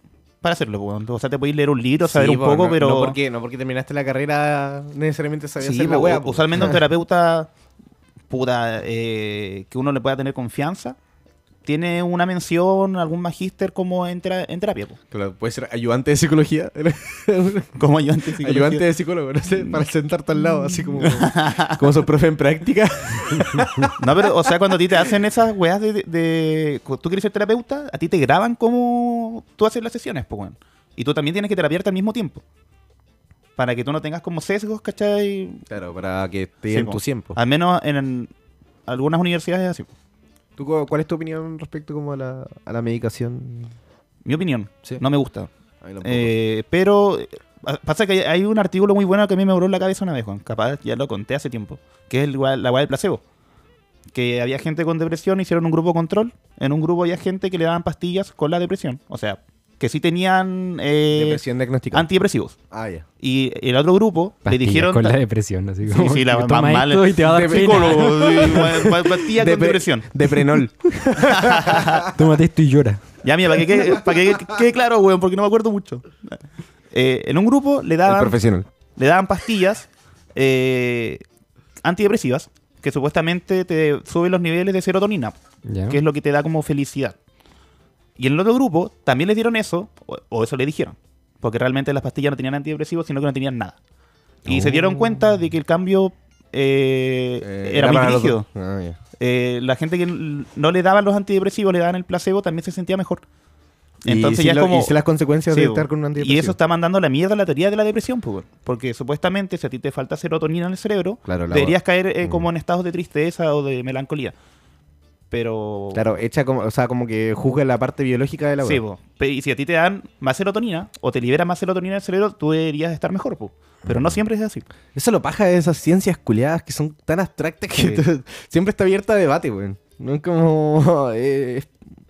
para hacerlo. po, weón. O sea, te podéis leer un libro, saber Sí, un po, poco, no- pero... No porque, no porque terminaste la carrera necesariamente sabías Sí, hacer la po, wea. po. usualmente un terapeuta puta eh, que uno le pueda tener confianza tiene una mención, algún magíster como en, tera- en terapia. po. Claro, puede ser ayudante de psicología. Como ayudante de psicología. Ayudante de psicólogo, no sé, para sentarte al lado, así como, como sos profe en práctica. No, pero o sea, cuando a ti te hacen esas weas de, de- de- cu- Tú quieres ser terapeuta, a ti te graban cómo tú haces las sesiones, pues, weón. Y tú también tienes que terapiarte al mismo tiempo. Para que tú no tengas como sesgos, ¿cachai? Claro, para que te Sí, den po. tu tiempo. Al menos en, en algunas universidades es así. po. ¿Tú, cu- ¿Cuál es tu opinión respecto como a la, a la medicación? Mi opinión. Sí. No me gusta. A mí tampoco. Eh, pero eh, pa- pasa que hay- hay un artículo muy bueno que a mí me voló la cabeza una vez, Juan. Capaz ya lo conté hace tiempo. Que es el gua- la guay del placebo. Que había gente con depresión, hicieron un grupo control. En un grupo había gente que le daban pastillas con la depresión. O sea, que sí tenían eh, Depresión diagnosticada. antidepresivos. ah, ya. Y el otro grupo le Pastillas dijeron. con la ta- depresión, así Sí, como. sí, la toma más mal- esto y te va a dar de- pena. psicólogo, sí, pa- pa- Pastillas con pre- depresión. de prenol. Tómate esto y llora. Ya, mira, para que quede, para que quede claro, weón, porque no me acuerdo mucho. Eh, en un grupo le el daban. profesional. le daban pastillas eh, antidepresivas que supuestamente te suben los niveles de serotonina, Ya. que es lo que te da como felicidad. Y en el otro grupo también les dieron eso, o, o eso le dijeron, porque realmente las pastillas no tenían antidepresivos, sino que no tenían nada. Y se dieron cuenta de que el cambio eh, era, muy rígido. Eh, Ah, ya. la gente que n- no le daban los antidepresivos, le daban el placebo, también se sentía mejor. Y Entonces sí ya es lo- como... y sí las consecuencias Sí, de bo. estar con un antidepresivo. Y eso está mandando a la mierda la teoría de la depresión, pues, weón. porque supuestamente si a ti te falta serotonina en el cerebro, Claro, la deberías caer eh, Mm. como en estados de tristeza o de melancolía. Pero... Claro, hecha como, o sea, como que juzga la parte biológica de la Sí, wea. po. Pe- y si a ti te dan más serotonina o te libera más serotonina en el cerebro, tú deberías estar mejor, pues. Pero Mm. no siempre es así. Eso lo paja de esas ciencias culiadas que son tan abstractas que Sí. te- siempre está abierta a debate, weón. No es como. eh, es-